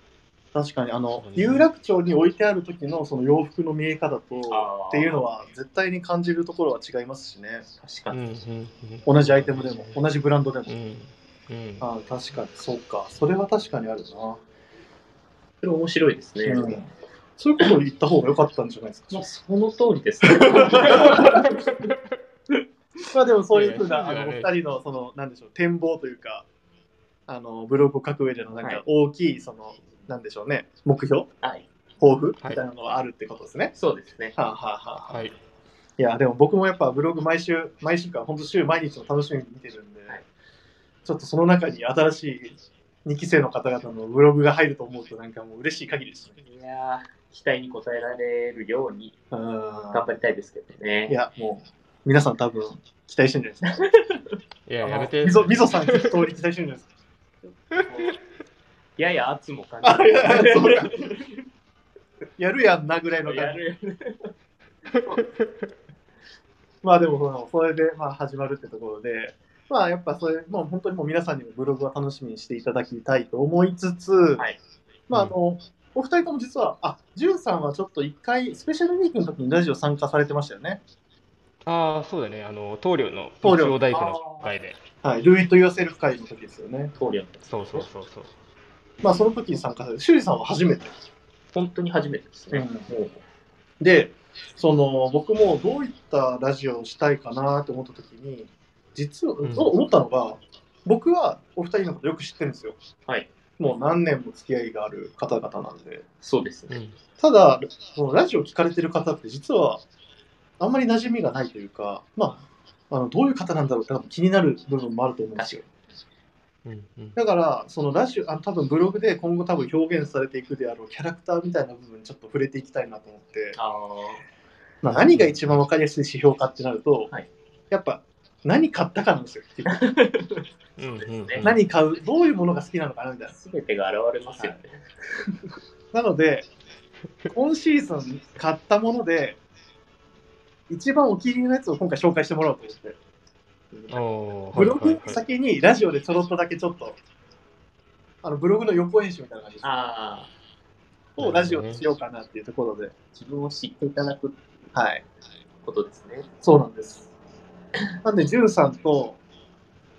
確かに、あのそう、ね有楽町に置いてある時のその洋服の見え方とあーっていうのは、絶対に感じるところは違いますしね。確うかんうに。んうん。同じアイテムでも、同じブランドでも。うんうん。ああ確かに、そうか。それは確かにあるな。それ面白いですね。うんそういうことを言った方が良かったんじゃないですか。まあ、その通りですね。 まあでもそういうふうな、いあやいやの、おいやいや二人の、その、なんでしょう、展望というか、あの、ブログを書く上での、なんはかい大きい、その、なんでしょうね、目標、はい。抱負みたはいいなのがあるってことですね。そうですね。はあ、はあはあ、はい。いや、でも僕もやっぱブログ毎週、毎週か、本当週毎日の楽しみに見てるんで、はいちょっとその中に新しい2期生の方々のブログが入ると思うと、なんかもう嬉しい限りですね。いやー、期待に応えられるようにうん。頑張りたいですけどいね。や、もう、皆さん多分期待してるんじゃないですか。いやあのやめてみ。ぞみぞさん、一通り期待してるんじゃないですか。やや圧も感あじいやる。そうかやるやんなぐらいのや感じ。るまあでもその、それでまあ始まるってところで、まあやっぱそれ、もう本当にもう皆さんにもブログは楽しみにしていただきたいと思いつつ、はいまああの、お二人とも実は、あ、ジュンさんはちょっと一回、スペシャルウィークの時にラジオ参加されてましたよね。ああそうだねあの棟梁の棟梁一応大工の会で。はい、ルイと言わせる会の時ですよね。棟梁そうそうそうそう。まあ、その時に参加されて、修二さんは初めて。本当に初めてですね。もうで、その、僕もどういったラジオをしたいかなって思った時に、実は、うん思ったのが、僕はお二人のことよく知ってるんですよ。はい。もう何年も付き合いがある方々なんで。そうですうね。んただ、そのラジオを聞かれてる方って実は、あんまり馴染みがないというか、まあ、あのどういう方なんだろうって多分気になる部分もあると思うんですよ。うんうんだから、そのラジオ、あの多分ブログで今後多分表現されていくであろうキャラクターみたいな部分にちょっと触れていきたいなと思って、あまあ、何が一番わかりやすい指標かってなると、はいやっぱ何買ったかなんですよ。結局うんうんね何買う、どういうものが好きなのかなみたいなあ、。すべてが現れますよね。なので、今シーズン買ったもので、一番お気に入りのやつを今回紹介してもらおうと思って、おーブロはいグはいはい先にラジオでちょろっとだけちょっと、あのブログの予行演習みたいな感じああ、をラジオにしようかなっていうところで、自分を知っていただくはい、ことですね。そうなんです。なんで、ジュンさんと、